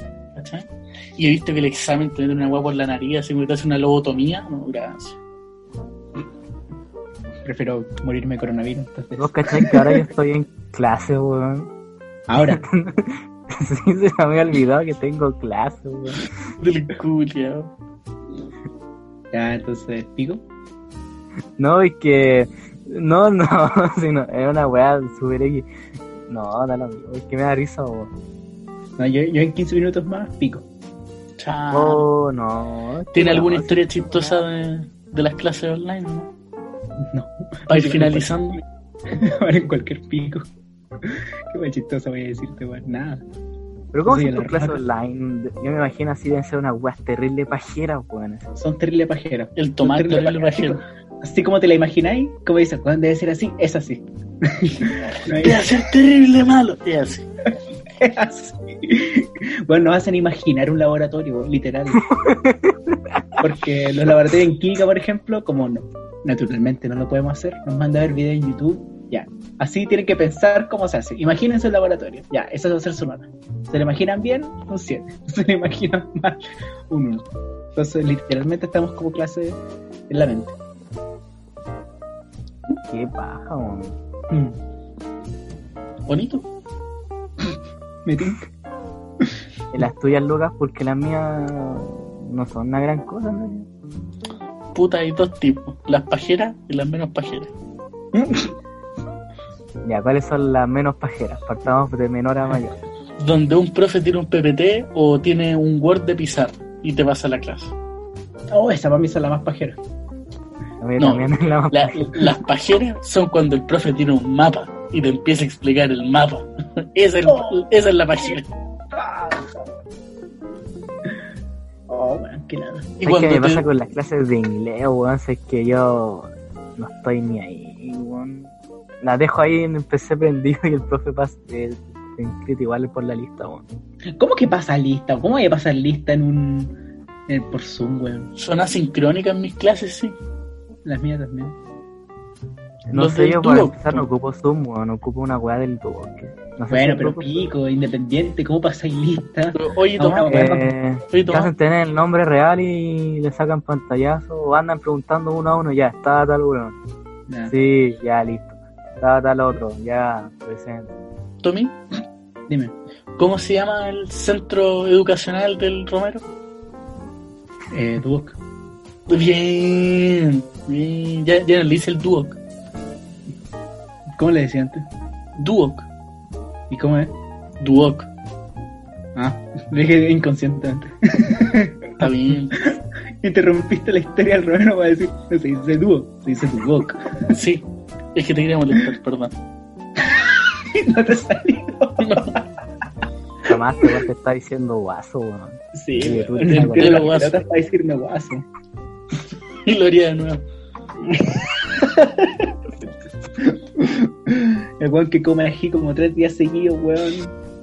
¿cachai? Y he visto que el examen te mete una hueá por la nariz, así como que te hace una lobotomía. No, gracias. Prefiero morirme de coronavirus. Entonces. Vos cachai que ahora yo estoy en clase, weón. Ahora, Sí, se me había olvidado que tengo clase, weón. Del culiao. ya, entonces, pico. No, es que. No, no, sino, era una weá super X. No, da mismo, es que me da risa, weón. No, yo, yo en 15 minutos más pico. Chao. Oh, no. ¿Tiene no, alguna historia chistosa de, de las clases online? ¿no? No. Para ir finalizando. Ahora en cualquier pico. Qué más chistoso voy a decirte, weón. Nada. Pero ¿cómo son tus clases online? Yo me imagino así deben ser unas weas terrible pajeras, weón. Son terrible pajeras. El tomate terrible terrible pajeras. pajero. Así como te la imagináis, como dices, weón, debe ser así, es así. A ser terrible malo. Es así. es así. Bueno, nos hacen imaginar un laboratorio, literal. Porque los laboratorios en química, por ejemplo, como no, naturalmente no lo podemos hacer, nos manda a ver videos en YouTube, ya. Así tienen que pensar cómo se hace. Imagínense el laboratorio, ya, esa va a ser su nota. ¿Se lo imaginan bien? Un 7. ¿Se lo imaginan mal? Un 1. Entonces, literalmente estamos como clase en la mente. Qué paja. Mm. Bonito. Me tinca. Las tuyas, Lucas, porque las mías no son una gran cosa, ¿no? Puta, hay dos tipos. Las pajeras y las menos pajeras. Ya, ¿cuáles son las menos pajeras? Partamos de menor a mayor. Donde un profe tiene un PPT o tiene un Word de pizarra y te pasa la clase. Oh, esa para mí es la más pajera. A mí No, también es la más La- pajera. las pajeras son cuando el profe tiene un mapa y te empieza a explicar el mapa. esa, es, Oh. esa es la pajera. Oh, bueno, que nada. Y ¿Sabes qué me te- pasa con las clases de inglés, weón? Es que yo no estoy ni ahí, weón. Las dejo ahí en el PC prendido y el profe pasa, eh, se inscrito igual por la lista, weón. ¿Cómo que pasa lista? ¿Cómo voy a pasar lista en un. En, por Zoom, weón? son asincrónicas mis clases, sí. Las mías también. No Los sé, yo para empezar no po. ocupo Zoom, weón, ocupo una weá del Duoc. No sé Bueno, si pero pico, independiente, ¿cómo pasáis lista? Pero, Oye, Ah, bueno. Eh, oye, te Tomás, hacen tener el nombre real y le sacan pantallazo o andan preguntando uno a uno, ya, está tal uno. Nah. Sí, ya, listo. Está tal otro, ya, presente. Tommy, Dime. ¿cómo se llama el centro educacional del Romero? Eh, Duoc. Bien, bien. Ya, ya le hice el Duoc. ¿Cómo le decía antes? Duoc. ¿Y cómo es? Duoc. Ah, le dije inconscientemente. Está bien. Interrumpiste la historia al revés, no va a decir, no se dice dúo, se dice Duoc. Sí. Es que te quería molestar, perdón. no te salió. Jamás te vas a estar diciendo guaso, weón. Sí, Sí, tú weón, te las Guaso. para decirme guaso. Y lo haría de nuevo. El weón que come ají como tres días seguidos, weón.